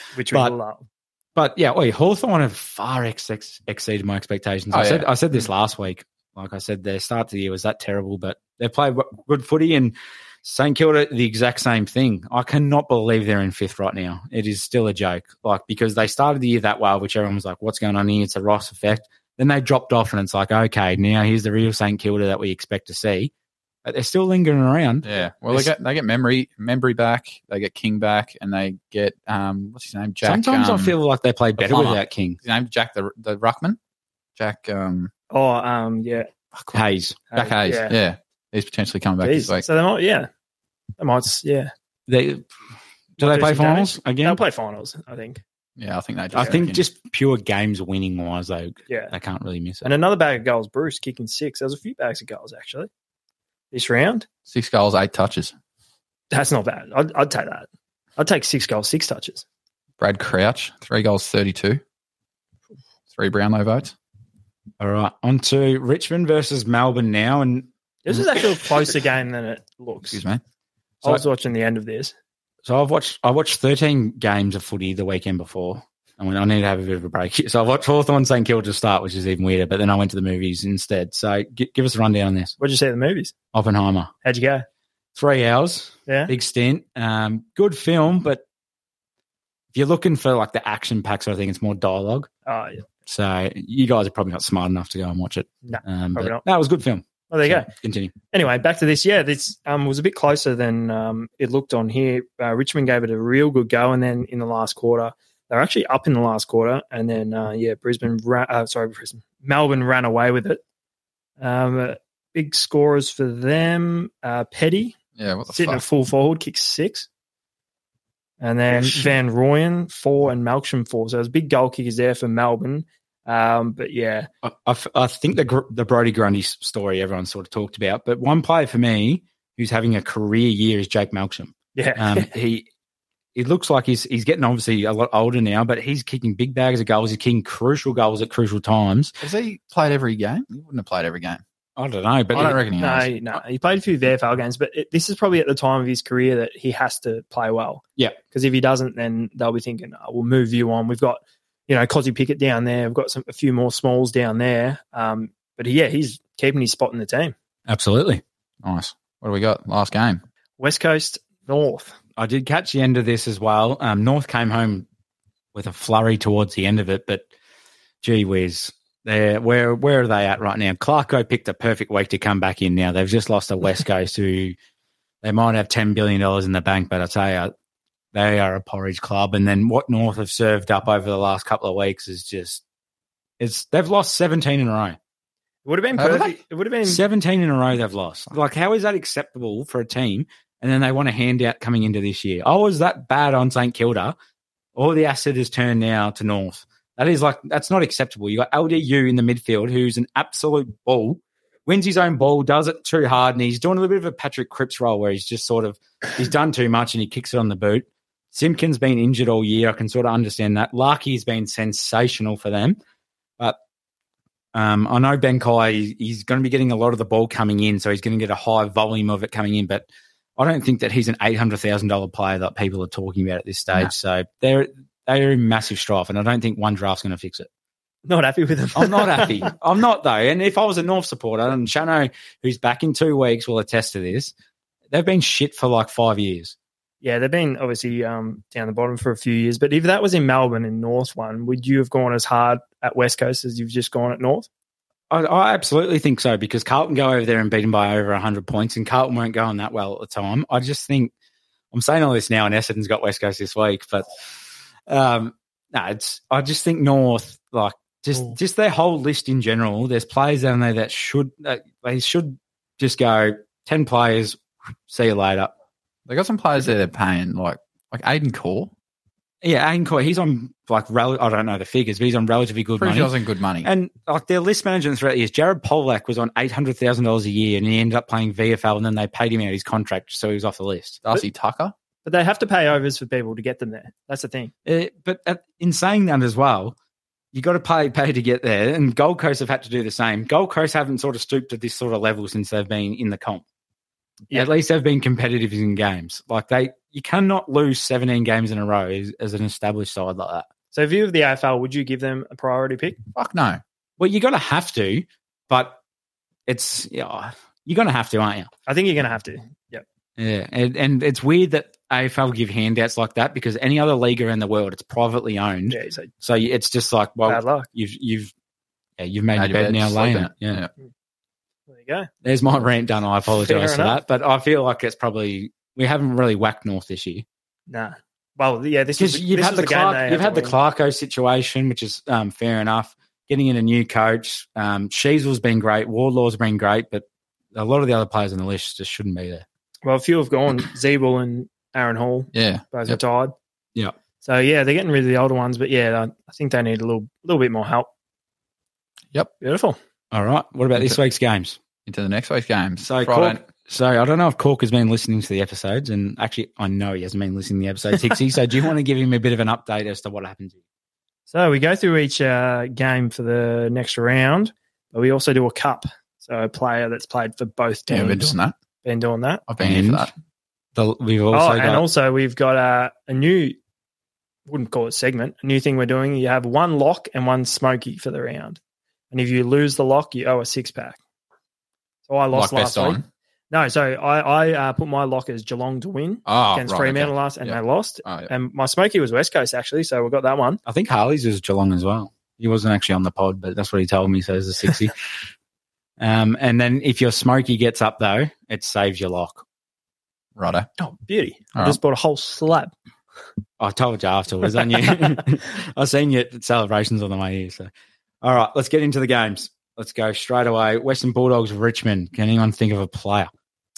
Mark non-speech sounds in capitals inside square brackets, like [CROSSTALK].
which but- we love. But yeah, oi, Hawthorn have far ex- ex- exceeded my expectations. Oh, I said yeah. I said this last week. Like I said, their start to the year was that terrible, but they played w- good footy and St Kilda the exact same thing. I cannot believe they're in fifth right now. It is still a joke. Like because they started the year that well, which everyone was like, "What's going on here?" It's a Ross effect. Then they dropped off, and it's like, okay, now here's the real St Kilda that we expect to see. but they're still lingering around. Yeah. Well, they It's- get they get memory memory back. They get King back, and they get um what's his name? Jack. Sometimes um, I feel like they play the better plumber. without King his name Jack the the ruckman. Jack um Oh, um, yeah. Hayes. Jack Uh, Hayes. Yeah. he's potentially coming back Jeez. this week. So they might, yeah, they might, s- yeah, They do they do play some finals again? they'll play finals. I think. yeah, I think they. Just I think reckon- just pure games winning wise, though, Yeah, they can't really miss and it. another bag of goals. Bruce kicking six. There's a few bags of goals actually this round. six goals, eight touches. That's not bad. I'd, I'd take that. I'd take six goals, six touches. Brad Crouch, three goals, thirty-two. Three Brownlow votes. All right, on to Richmond versus Melbourne now, and This is actually a [LAUGHS] closer game than it looks. Excuse me. I was watching the end of this. So I've watched I watched 13 games of footy the weekend before. I went, I need to have a bit of a break. here. So I watched Hawthorn St Kilda to start, which is even weirder. But then I went to the movies instead. So gi- give us a rundown on this. What'd you see at the movies? Oppenheimer, How'd you go? three hours, Yeah. big stint, um, good film. But if you're looking for like the action packs, I think it's more dialogue. Oh, yeah. So you guys are probably not smart enough to go and watch it. No, um, probably but not. That was a good film. Well, there you go. So Continue. anyway, back to this. Yeah, this um, was a bit closer than um, it looked on here. Uh, Richmond gave it a real good go, and then in the last quarter, they were actually up in the last quarter, and then uh, yeah, Brisbane, ra- uh, sorry, Brisbane, Melbourne ran away with it. Um, uh, big scorers for them. Uh, Petty Yeah, what the sitting fuck? at full forward, kicks six, and then Van Rooyen four and Malcolm four. So it was big goal kickers there for Melbourne. Um, but yeah, I, I f- I think the Gr- the Brody Grundy s- story everyone sort of talked about, but one player for me who's having a career year is Jake Melksham. yeah, [LAUGHS] Um, he it looks like he's he's getting obviously a lot older now, but he's kicking big bags of goals. He's kicking crucial goals at crucial times. Has he played every game? He wouldn't have played every game. I don't know, but I don't reckon he has. No, no. He played a few VFL games, but it, this is probably at the time of his career that he has to play well. Yeah. Because if he doesn't, then they'll be thinking, oh, we'll move you on. We've got, you know, Cosy Pickett down there. We've got some a few more smalls down there. Um, but yeah, he's keeping his spot in the team. absolutely. Nice. What do we got? Last game. West Coast North. I did catch the end of this as well. Um, North came home with a flurry towards the end of it, but gee whiz. They're, where where are they at right now? Clarko picked a perfect week to come back in now. They've just lost to West Coast who they might have ten billion dollars in the bank, but I tell you, they are a porridge club. And then what North have served up over the last couple of weeks is just it's they've lost seventeen in a row. It would have been Have perfect. It would have been. Oh. 17 in a row they've lost. Like, how is that acceptable for a team? And then they want a handout coming into this year. I was that bad on St Kilda. All the asset is turned now to North. That is like, that's not acceptable. You got LDU in the midfield, who's an absolute ball, wins his own ball, does it too hard, and he's doing a little bit of a Patrick Cripps role where he's just sort of, he's done too much and he kicks it on the boot. Simpkins been injured all year. I can sort of understand that. Larky's been sensational for them. Um, I know Ben Kai, he- he's going to be getting a lot of the ball coming in, so he's going to get a high volume of it coming in. But I don't think that he's an eight hundred thousand dollar player that people are talking about at this stage. No. So they're they are in massive strife, and I don't think one draft's going to fix it. Not happy with him. I'm not happy. I'm not though. And if I was a North supporter, and Shano, who's back in two weeks, will attest to this. They've been shit for like five years. [LAUGHS] yeah, they've been obviously um, down the bottom for a few years. But if that was in Melbourne in North one, would you have gone as hard at West Coast as you've just gone at North? I, I absolutely think so because Carlton go over there and beat them by over 100 points, and Carlton weren't going that well at the time. I just think I'm saying all this now, and Essendon's got West Coast this week, but um, no, it's I just think North like just Mm. just their whole list in general. There's players down there that should that they should just go 10 players. See you later. They got some players there they're paying like like Aiden Core. Yeah, Aiden Coy, he's on like rel- I don't know the figures, but he's on relatively good Pretty money. sure it's in good money. And like their list management throughout the years, Jared Polak was on eight hundred thousand dollars a year, and he ended up playing VFL, and then they paid him out his contract, so he was off the list. Darcy Tucker. But they have to pay overs for people to get them there. That's the thing. Uh, but uh, in saying that as well, you got to pay pay to get there, and Gold Coast have had to do the same. Gold Coast haven't sort of stooped to this sort of level since they've been in the comp. Yeah. At least they've been competitive in games. Like they, you cannot lose seventeen games in a row as, as an established side like that. So, view of the AFL, would you give them a priority pick? Fuck no. Well, you're gonna have to, but it's yeah, you're gonna have to, aren't you? I think you're going to have to. Yeah, and, and it's weird that AFL give handouts like that because any other league around the world, it's privately owned. Yeah, so So you- it's just like, well, bad luck. you've you've yeah, you've made Made your your bed bed, now, sleep laying in it. it. Yeah. Yeah. There you go. There's my rant done. I Fair apologise for enough. that, but I feel like it's probably we haven't really whacked North this year Nah. Well, yeah, this because is you've this had is the, game Clark, they you've had had to the win. Clarko situation, which is um, fair enough. Getting in a new coach, um, Sheasel's been great, Wardlaw's been great, but a lot of the other players on the list just shouldn't be there. Well, a few have gone. Zeeble and Aaron Hall Yeah. both Yep. retired. Yeah. So yeah, they're getting rid of the older ones, but yeah, I I think they need a little little bit more help. Yep. Beautiful. All right, what about this Okay. week's games? Into the next week's game. So Friday. Cork, so I don't know if Cork has been listening to the episodes, and actually I know he hasn't been listening to the episodes, Hixie. so do you want to give him a bit of an update as to what happened? So we go through each uh, game for the next round, but we also do a cup. So a player that's played for both teams. Yeah, we're doing that. Been doing that. I've been here for And- that. The, we've also oh, got and also we've got a, a new, wouldn't call it segment, a new thing we're doing. You have one lock and one smoky for the round. And if you lose the lock, you owe a six pack. So I lost Like last best week. on. No, so I, I uh, put my lock as Geelong to win Oh, against right, Fremantle okay. last, and Yeah. they lost. Oh, yeah. And my smoky was West Coast actually, so we got that one. I think Harley's is Geelong as well. He wasn't actually on the pod, but that's what he told me. So it's a 60. [LAUGHS] um, and then if your smoky gets up, though, it saves your lock. Righto. Oh, beauty! I All just bought a whole slab. I told you afterwards, I [LAUGHS] knew. I've seen you at celebrations on the way here. So, all right, let's get into the games. Let's go straight away. Western Bulldogs, Richmond. Can anyone think of a player?